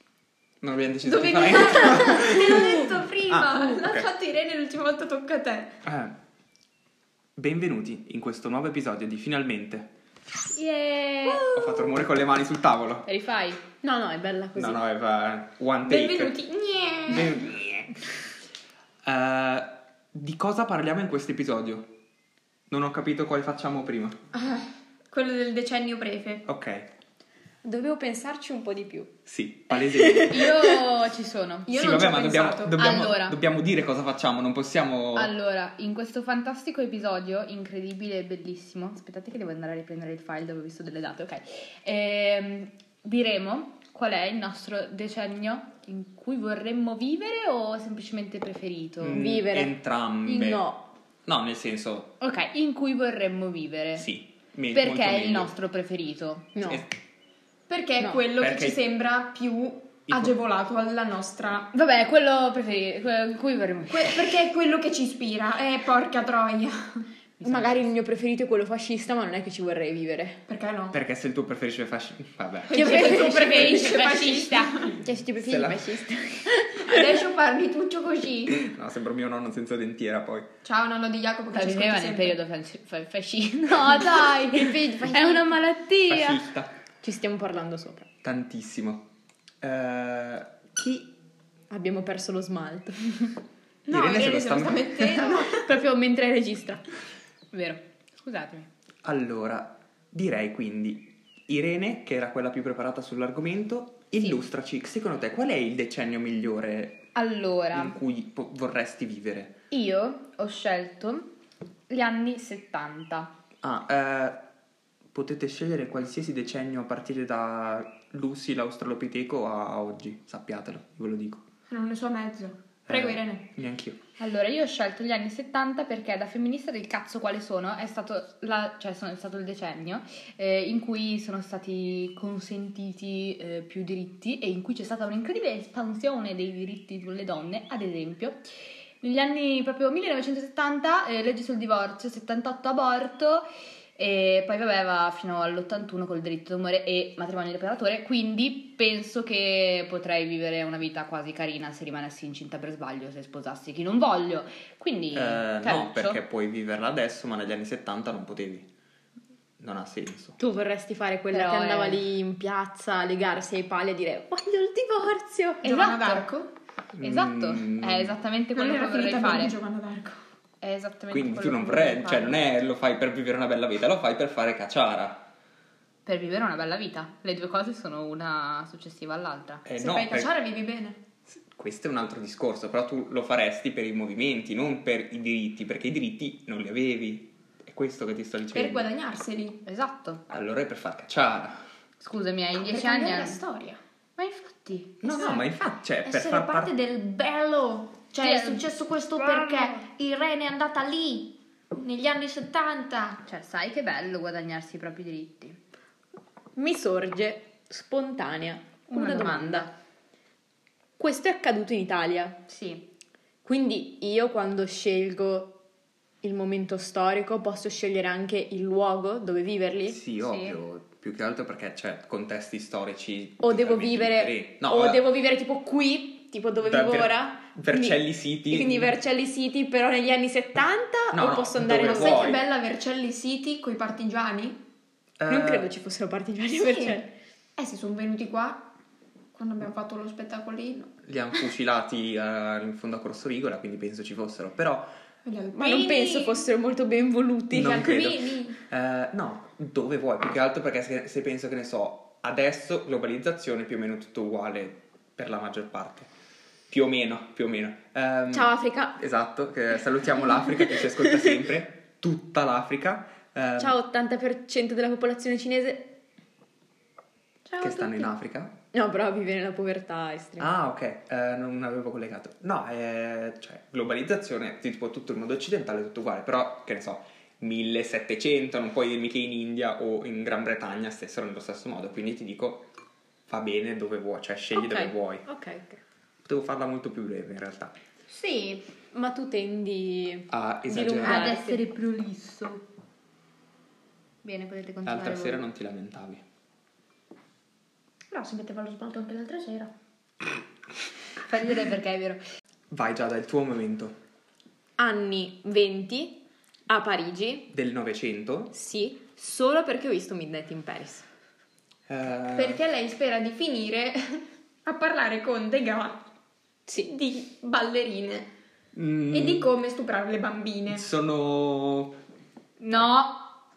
Non abbiamo deciso Dovevi... di fare. Te l'ho detto prima. Ah, L'ha ok. fatto Irene l'ultima volta, tocca a te. Eh. Benvenuti in questo nuovo episodio di Finalmente. Yeah. Ho fatto rumore con le mani sul tavolo. Rifai? No, no, è bella così. No, no, è eh, one take. Benvenuti. Gnee. Ben- Eh, di cosa parliamo in questo episodio? Non ho capito quale facciamo prima. Ah, Quello del decennio breve. Ok, Dovevo pensarci un po' di più. sì, palesemente. Io ci sono. Io sì, non vabbè, ci ho ma dobbiamo, pensato. dobbiamo- Allora. dobbiamo dire cosa facciamo, non possiamo... Allora, in questo fantastico episodio, incredibile e bellissimo, aspettate che devo andare a riprendere il file dove ho visto delle date, ok. Ehm, diremo qual è il nostro decennio in cui vorremmo vivere o semplicemente preferito. Mm, vivere. Entrambe. No, No, nel senso, Ok, in cui vorremmo vivere. sì. me- molto Perché è il meglio. nostro preferito? no. Eh, Perché è No. quello Perché- che ci sembra più agevolato alla nostra... Vabbè, quello preferito, in cui vorremmo vivere. que- perché è quello che ci ispira. Eh, porca troia. Magari il mio preferito è quello fascista, ma non è che ci vorrei vivere. Perché no? Perché se il tuo preferisce fascismo... Vabbè. Che Perché tu preferisci preferisci fascista? Cioè, se Se ti preferisci la- fascista. Adesso parli tutto così. No, sembra mio nonno senza dentiera poi. Ciao nonno di Jacopo che ci Viveva ascolta Cioè, nel sempre. periodo fasci- fa- fascista. No, dai, Il periodo fascista. è una malattia. Fascista. Ci stiamo parlando sopra. Tantissimo. Eh, Chi? Abbiamo perso lo smalto. No, Irene se lo Irene se lo sta- sta mettendo. Proprio mentre registra. Vero, scusatemi. Allora, direi quindi, Irene, che era quella più preparata sull'argomento, illustraci, secondo te qual è il decennio migliore in Allora, cui po- vorresti vivere? io ho scelto gli anni 70. Ah, eh, potete scegliere qualsiasi decennio a partire da Lucy l'australopiteco a a oggi, sappiatelo, ve lo dico. Non ne so mezzo. Prego Eh, Irene. Neanch'io. Allora, io ho scelto gli anni 70 perché da femminista del cazzo quale sono, è stato, la- cioè sono- è stato il decennio eh, in cui sono stati consentiti eh, più diritti e in cui c'è stata un'incredibile espansione dei diritti delle donne, ad esempio. Negli anni proprio 1970, eh, legge sul divorzio, 78 aborto e poi vabbè va fino all'81 col diritto d'amore e matrimonio reparatore, quindi penso che potrei vivere una vita quasi carina se rimanessi incinta per sbaglio, se sposassi chi non voglio. Quindi Eh, no, caruccio. perché puoi viverla adesso, ma negli anni 70 non potevi. Non ha senso. Tu vorresti fare quella Però che è- andava lì in piazza a legarsi ai pali e dire voglio il divorzio. Eh, Giovanna esatto. d'Arco. Esatto, Mm, è esattamente Non quello che era vorrei finita bene fare. Giovanna d'Arco. È esattamente Quindi tu quello non che vorrei, vorrei cioè fare. non è lo fai per vivere una bella vita, lo fai per fare cacciara. Per vivere una bella vita. Le due cose sono una successiva all'altra. Eh se no, fai per- cacciare vivi bene. questo è un altro discorso, però tu lo faresti per i movimenti, non per i diritti, perché i diritti non li avevi. È questo che ti sto Per dicendo. guadagnarseli. Esatto. allora è per far cacciara. Scusami, hai Ah, Per dieci anni. cambiare la al- storia. Ma infatti. No, no, Esatto. ma infatti, cioè, per Essere far parte parte... del bello. Cioè, Sì, è successo questo perché Irene è andata lì negli anni 70. Cioè, sai che bello guadagnarsi i propri diritti. Mi sorge spontanea una, domanda. Questo è accaduto in Italia. Sì. Quindi io quando scelgo il momento storico posso scegliere anche il luogo dove viverli? Sì, ovvio, più che altro perché, cioè, contesti storici... O devo totalmente vivere differenti. No, o allora, devo vivere tipo qui, tipo dove da vivo Ver- ora? Vercelli Quindi- City. Quindi Vercelli City però negli anni 70 No, o no, posso andare dove non vuoi. sai Sai che bella Vercelli City coi partigiani? Eh, Non credo ci fossero partigiani a Sì. Vercelli. Eh, se sono venuti qua quando abbiamo fatto lo spettacolino. Li hanno fucilati eh, in fondo a Corsorigola, quindi penso ci fossero, però... Ma non penso fossero molto ben voluti. Cioè, Non credo. Calcolini. Eh, no, dove vuoi, più che altro perché se, se penso che ne so, adesso globalizzazione è più o meno tutto uguale per la maggior parte. Più o meno, più o meno. Ehm, Ciao Africa. Esatto, che salutiamo l'Africa che ci ascolta sempre, tutta l'Africa. ehm, Ciao 80% della popolazione cinese. Ciao Che a stanno in tutti. Africa. No, però vive nella povertà estrema. Ah, ok, eh, non avevo collegato. No, eh, cioè, globalizzazione, tipo tutto il mondo occidentale è tutto uguale, però, che ne so, 1700, non puoi dirmi che in India o in Gran Bretagna stessero nello stesso modo, quindi ti dico, va bene dove vuoi, cioè scegli Ok, dove vuoi. Ok, ok. Potevo farla molto più breve in realtà. Sì, ma tu tendi... Ah, Ad esagerare. Dilungare. essere prolisso. Bene, potete continuare. L'altra sera voi. non ti lamentavi. Però si metteva lo smalto anche l'altra sera. Ah. Fa ridere perché è vero. Vai Giada, il tuo momento Anni 20 a Parigi, del Novecento. sì, solo perché ho visto Midnight in Paris. Eh, Perché lei spera di finire a parlare con Degas Sì. di ballerine mm, e di come stuprare le bambine. Sono No,